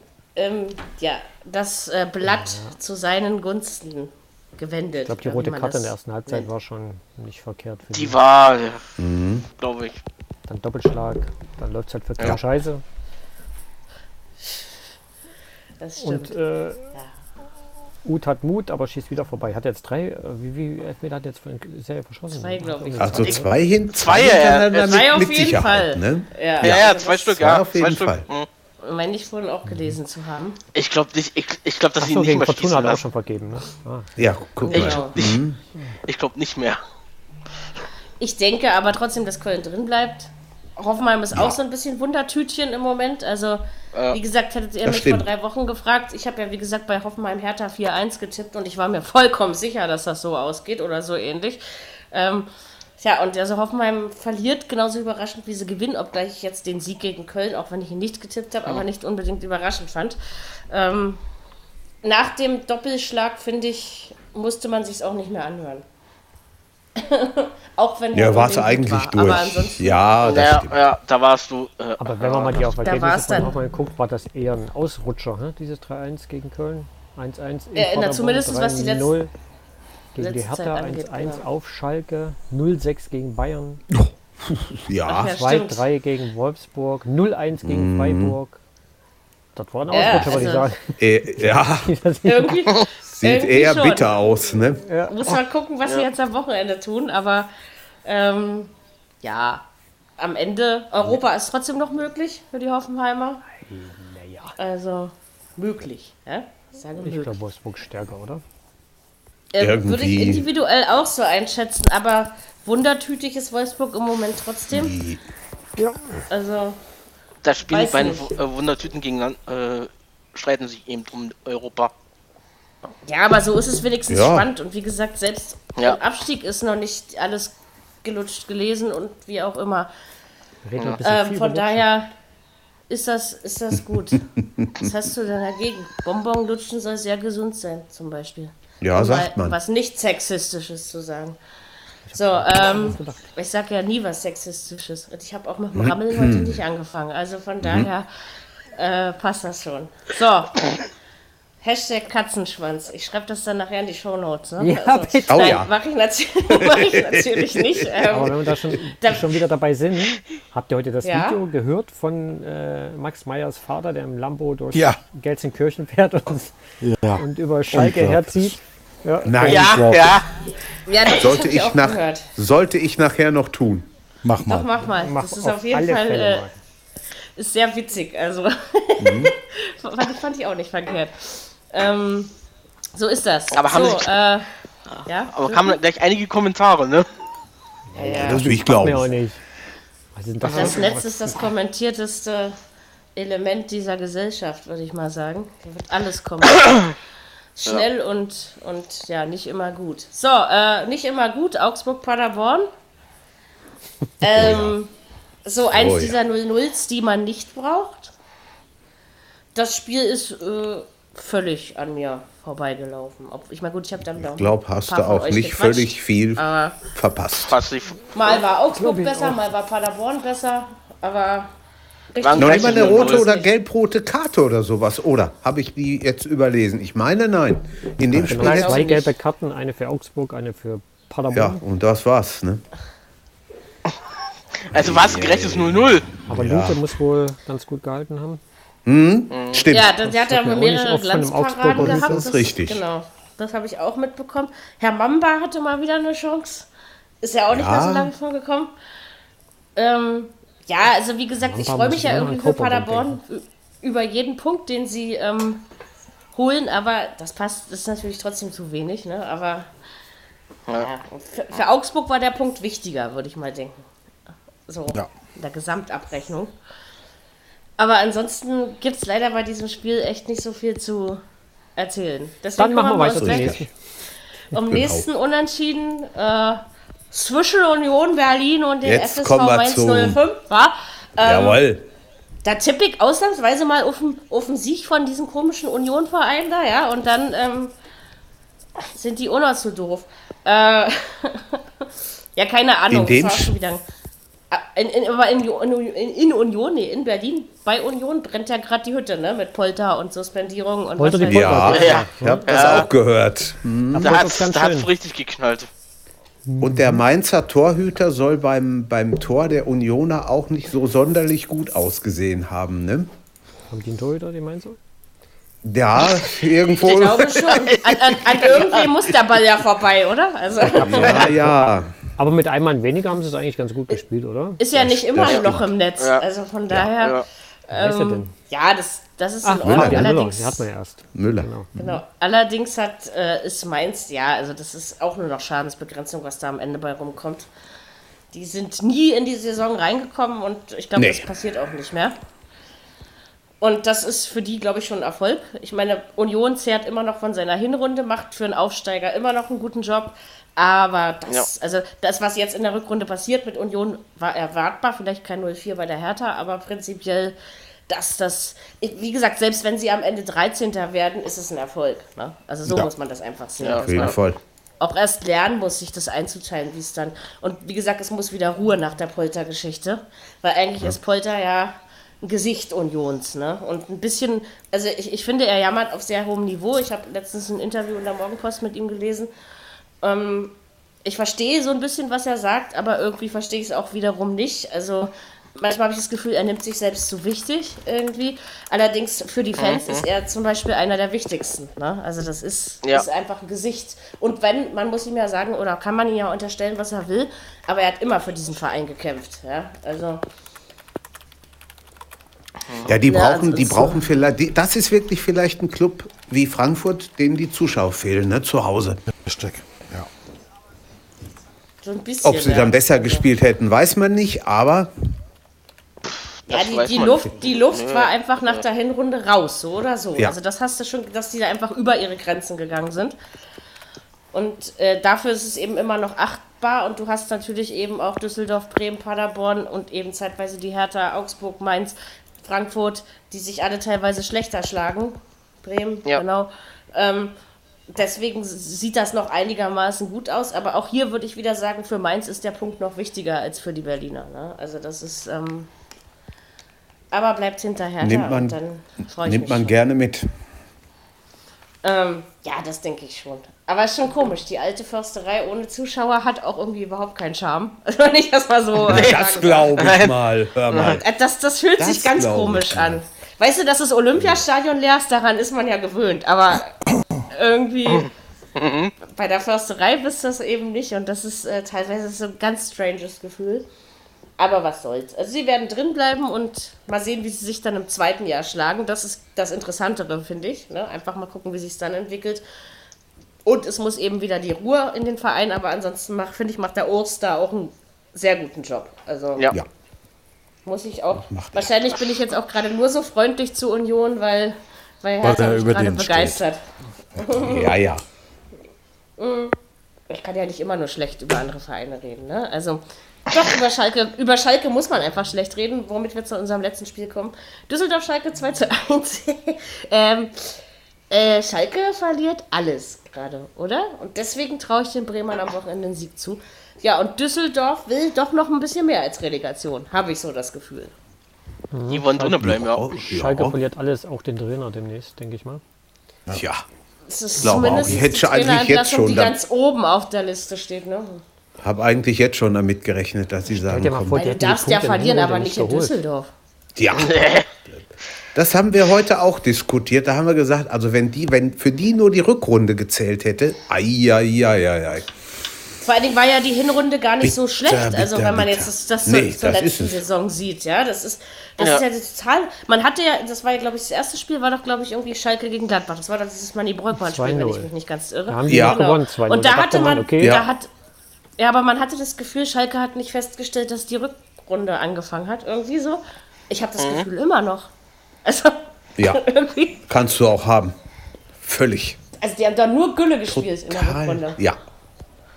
ähm, ja, das äh, Blatt zu seinen Gunsten gewendet. Ich glaube, die rote Karte in der ersten Halbzeit war. war schon nicht verkehrt. Für Die war, ja. glaube ich. Dann Doppelschlag, dann läuft es halt für Köln Ja. scheiße. Das stimmt. Und äh, Uth hat Mut, aber schießt wieder vorbei. Hat jetzt drei, äh, wie, wie Elfmeter hat jetzt von Serie verschossen? Zwei, glaub ich. Also zwei hin, Zwei, ja, hintereinander ja, mit, zwei auf mit jeden Sicherheit. Fall. Ne? ja, Ja, ja, also zwei das Stück, zwei ja. auf jeden zwei Fall. Stück. Mhm. Meine ich vorhin auch Mhm. gelesen zu haben. Ich glaube nicht, ich, ich glaube, dass sie ihn Achso, nicht gegen mehr Fortuna schießen hat er auch lassen. schon vergeben. Ne? Ah, Ja, guck mal. Genau. Ich, ich glaube nicht mehr. Ich denke aber trotzdem, dass Köln drin bleibt. Hoffenheim ist auch so ein bisschen Wundertütchen im Moment. Also, wie gesagt, hättet ihr das mich stimmt. vor drei Wochen gefragt. Ich habe ja, wie gesagt, bei Hoffenheim Hertha 4-1 getippt und ich war mir vollkommen sicher, dass das so ausgeht oder so ähnlich. Ähm, ja, und also Hoffenheim verliert genauso überraschend, wie sie gewinnen, obgleich ich jetzt den Sieg gegen Köln, auch wenn ich ihn nicht getippt habe, aber nicht unbedingt überraschend fand. Ähm, nach dem Doppelschlag, finde ich, musste man sich auch nicht mehr anhören. Auch wenn Ja, Hertha warst du Berlin eigentlich gut war. durch. Aber ansonsten, Ja, Ah, das Ja, stimmt. ja, da warst du. Äh, Aber wenn man mal die auf Da war's Ergebnisse dann. von auch mal guckt, war das eher ein Ausrutscher, ne? dieses 3-1 gegen Köln. 1-1 in Ja, na, Paderborn, zumindest was die 3-0 gegen die letzte Zeit Hertha, angeht, genau. 1-1 ja. auf Schalke, 0-6 gegen Bayern, Ja. Ach ja, stimmt. 2-3 gegen Wolfsburg, 0-1 gegen Freiburg. Das war ein Ja, Ausrutscher, würde also- Äh, ja, ich sagen. irgendwie sieht Irgendwie eher schon. bitter aus, ne? muss man gucken, was sie jetzt am Wochenende tun. Aber ähm, ja, am Ende, Europa ist trotzdem noch möglich für die Hoffenheimer. Also möglich. Ja? Ich Sage Ich möglich. glaube, Wolfsburg stärker, oder? Äh, Würde ich irgendwie- individuell auch so einschätzen, aber wundertütig ist Wolfsburg im Moment trotzdem. Also, da spielen Weiß die beiden nicht. W- äh, Wundertüten gegeneinander, äh, streiten sich eben um Europa. ja, aber so ist es wenigstens Ja. spannend. Und wie gesagt, selbst Ja. im Abstieg ist noch nicht alles gelutscht gelesen und wie auch immer. Redet ein bisschen Ähm, viel von über daher ist das, ist das gut. Was hast du denn dagegen? Bonbon lutschen soll sehr gesund sein, zum Beispiel. Ja, Um sagt mal man. Was nicht Sexistisches zu sagen. So, ähm, ich sage ja nie was Sexistisches. Und ich habe auch mit dem Mhm. Rammel heute nicht angefangen. Also von daher äh, passt das schon. So. Hashtag Katzenschwanz. Ich schreibe das dann nachher in die Shownotes. Ne? Ja, bitte. Oh nein, ja. mache ich, natu- mach ich natürlich nicht. Ähm, Aber wenn wir da schon, Da- schon wieder dabei sind, habt ihr heute das Ja. Video gehört von äh, Max Meyers Vater, der im Lambo durch Ja. Gelsenkirchen fährt und, Ja. und über Schalke herzieht? Ja, Nein, Ja, ja. ja, das sollte, hab ich auch nach, gehört. sollte ich nachher noch tun. Mach Doch, mal. mach mal. mach das ist auf jeden alle Fall Fälle äh, mal. ist sehr witzig. Also fand, ich- fand ich auch nicht verkehrt. Ähm, so ist das. Aber haben so, sich- äh, ja, Aber kamen gleich einige Kommentare, ne? Das will ich Mir auch glauben. nicht. Was ist denn das? das Netz ist das kommentierteste Element dieser Gesellschaft, würde ich mal sagen. Da wird alles kommen. Schnell und, und ja, nicht immer gut. So, äh, nicht immer gut, Augsburg-Paderborn. Ähm, So eins Oh ja. dieser 0-0s, die man nicht braucht. Das Spiel ist äh, völlig an mir vorbeigelaufen. Ob, ich meine, gut, ich habe damit auch. Ich glaube, hast paar du von auch euch nicht gequatscht. völlig viel Aber verpasst. Fast die mal war Augsburg ich besser, auch. mal war Paderborn besser, aber richtig Waren Noch Weiß nicht mal ich eine nicht, rote weiß oder nicht. gelb-rote Karte oder sowas, oder? Habe ich die jetzt überlesen? Ich meine, nein. In dem Spiel Genau, jetzt. zwei nicht. gelbe Karten, eine für Augsburg, eine für Ja, Paderborn. und das war's, ne? Also war es ein gerechtes 0-0. Aber Lute muss wohl ganz gut gehalten haben. Stimmt. Ja, da, der hat ja ja auch nicht mehrere oft von einem Glanzparaden Augsburger gehabt. Das ist richtig. Genau, das habe ich auch mitbekommen. Herr Mamba hatte mal wieder eine Chance. Ist ja auch nicht mehr so Ja. lange vorgekommen. Ähm, ja, also wie gesagt, ich Mamba freue muss mich ich ja immer an irgendwie für Kopperbund Paderborn ü- über jeden Punkt, den sie ähm, holen, aber das passt, ist natürlich trotzdem zu wenig, ne? Aber ja, für, für Augsburg war der Punkt wichtiger, würde ich mal denken. So, Ja. in der Gesamtabrechnung. Aber ansonsten gibt es leider bei diesem Spiel echt nicht so viel zu erzählen. Deswegen Dann machen wir kümmern weiter uns zum gleich nächsten. Um Genau. nächsten Unentschieden äh, zwischen Union Berlin und den Jetzt FSV kommen wir Mainz zu- 05. Wa? Ähm, Jawohl. da tippe ich ausnahmsweise mal auf den, auf den Sieg von diesem komischen Union-Verein da, ja, und dann ähm, sind die auch noch so doof. Äh, ja, keine Ahnung, In dem das war auch Sch- schon wieder. Ah, In, in, aber in, in, in Union, nee, in Berlin, bei Union brennt ja gerade die Hütte, ne, mit Polter und Suspendierung und Polter was die weiß ich. Ja, ja. Ja, ich habe das auch gehört. Da Das hat ist es ganz schön. richtig geknallt. Und der Mainzer Torhüter soll beim, beim Tor der Unioner auch nicht so sonderlich gut ausgesehen haben, ne? Haben die einen Torhüter, die meinst du? Ja, irgendwo. Ich glaube schon. An, an, an irgendwem muss der Ball ja vorbei, oder? Also. Ja, ja. Aber mit einem Mann weniger haben sie es eigentlich ganz gut gespielt, oder? Ist ja nicht immer ein stimmt. Loch im Netz. Ja. Also von daher. ja. Wer ist er denn? Ja, das, das ist in Müller, Ordnung. der Müller, Ähm, Allerdings, den hat man ja erst. Müller. genau, allerdings hat, äh, ist Mainz, ja, also das ist auch nur noch Schadensbegrenzung, was da am Ende bei rumkommt. Die sind nie in die Saison reingekommen und ich glaube, Nee. das passiert auch nicht mehr. Und das ist für die, glaube ich, schon ein Erfolg. Ich meine, Union zehrt immer noch von seiner Hinrunde, macht für einen Aufsteiger immer noch einen guten Job. Aber das, also das, was jetzt in der Rückrunde passiert mit Union, war erwartbar. Vielleicht kein 0-4 bei der Hertha, aber prinzipiell, dass das, wie gesagt, selbst wenn sie am Ende 13. werden, ist es ein Erfolg. Ne? Also so Ja. muss man das einfach sehen. Ja, dass Auf jeden man Fall. auch erst lernen muss, sich das einzuteilen, wie es dann. Und wie gesagt, es muss wieder Ruhe nach der Polter-Geschichte, weil eigentlich ist Polter ja ein Gesicht Unions, ne? Und ein bisschen, also ich, ich finde, er jammert auf sehr hohem Niveau. Ich habe letztens ein Interview in der Morgenpost mit ihm gelesen. Ähm, ich verstehe so ein bisschen, was er sagt, aber irgendwie verstehe ich es auch wiederum nicht. Also manchmal habe ich das Gefühl, er nimmt sich selbst zu wichtig irgendwie. Allerdings für die Fans ist er zum Beispiel einer der wichtigsten. Ne? Also das ist, Ja. ist einfach ein Gesicht. Und wenn, man muss ihm ja sagen, oder kann man ihm ja unterstellen, was er will, aber er hat immer für diesen Verein gekämpft. Ja? Also Ja, die Ja, brauchen, das die ist so. brauchen vielleicht, die, das ist wirklich vielleicht ein Club wie Frankfurt, dem die Zuschauer fehlen, ne, zu Hause. Versteck. Ja. so ein bisschen. Ob sie ja. dann besser gespielt hätten, weiß man nicht, aber Ja, Das die, weiß die man Luft, die Luft war einfach nach der Hinrunde raus, so oder so. Ja. Also das hast du schon, dass die da einfach über ihre Grenzen gegangen sind. Und äh, dafür ist es eben immer noch achtbar und du hast natürlich eben auch Düsseldorf, Bremen, Paderborn und eben zeitweise die Hertha, Augsburg, Mainz, Frankfurt, die sich alle teilweise schlechter schlagen. Bremen, Ja. genau. Ähm, deswegen sieht das noch einigermaßen gut aus, aber auch hier würde ich wieder sagen, für Mainz ist der Punkt noch wichtiger als für die Berliner. Ne? Also das ist, ähm, aber bleibt hinterher. Nimmt ja, man- und dann freue ich nimmt mich man schon. gerne mit. Ähm, ja, das denke ich schon. Aber ist schon komisch. Die alte Försterei ohne Zuschauer hat auch irgendwie überhaupt keinen Charme. Wenn ich das mal so. äh, sagen darf. glaube ich mal. Hör mal. Äh, Das, das fühlt Das sich ganz glaub ich komisch nicht. an. Weißt du, dass das Olympiastadion leer ist, daran ist man ja gewöhnt. Aber irgendwie bei der Försterei bist du das eben nicht. Und das ist äh, teilweise so ein ganz stranges Gefühl. Aber was soll's. Also sie werden drin bleiben und mal sehen, wie sie sich dann im zweiten Jahr schlagen. Das ist das Interessantere, finde ich. Ne? Einfach mal gucken, wie sich dann entwickelt. Und es muss eben wieder die Ruhe in den Verein, aber ansonsten mach- finde ich, macht der Urs da auch einen sehr guten Job. Also Ja. Ja. muss ich auch. macht er. Wahrscheinlich bin ich jetzt auch gerade nur so freundlich zu Union, weil, weil Weil Hertha er mich über gerade den begeistert. ja, ja. Ich kann ja nicht immer nur schlecht über andere Vereine reden, ne? Also doch, über Schalke, über Schalke muss man einfach schlecht reden, womit wir zu unserem letzten Spiel kommen. Düsseldorf Schalke 2 zu 1. ähm, äh, Schalke verliert alles gerade, oder? Und deswegen traue ich den Bremern am Wochenende einen Sieg zu. Ja, und Düsseldorf will doch noch ein bisschen mehr als Relegation, habe ich so das Gefühl. Die wollen drinnen bleiben, ja. Oh, Schalke ja. verliert alles, auch den Trainer demnächst, denke ich mal. Tja. Es ist glaube auch, zumindest die hätte die schon eigentlich jetzt Trainerentlassung, schon die da- ganz oben auf der Liste steht. Ne? Habe eigentlich jetzt schon damit gerechnet, dass sie sagen, dir mal komm. vor, Weil du hätten die darfst ja Punkte ne? in verlieren, Hinrunde aber nicht in geholt. Düsseldorf. Ja. Das haben wir heute auch diskutiert. Da haben wir gesagt, also wenn die, wenn für die nur die Rückrunde gezählt hätte, ai, ai, ai, ai, ai. Vor allen Dingen war ja die Hinrunde gar nicht so Bitter, schlecht. also bitter, wenn man bitter. jetzt das, das Nee, zur, zur das ist letzten es. Saison sieht, ja, das ist das Ja. ist ja total. Man hatte ja, das war ja, glaube ich, das erste Spiel war doch, glaube ich, irgendwie Schalke gegen Gladbach. Das war doch dieses Manni Breukmann-Spiel, wenn ich 2-0. mich nicht ganz irre. Da haben die Ja. noch gewonnen, 2-0. Und da dachte hatte man, okay, da Ja. hat, ja, aber man hatte das Gefühl, Schalke hat nicht festgestellt, dass die Rückrunde angefangen hat. Irgendwie so. Ich habe das Mhm. Gefühl immer noch. Also Ja. irgendwie. Kannst du auch haben. Völlig. Also die haben da nur Gülle gespielt in der Total. Rückrunde. Ja.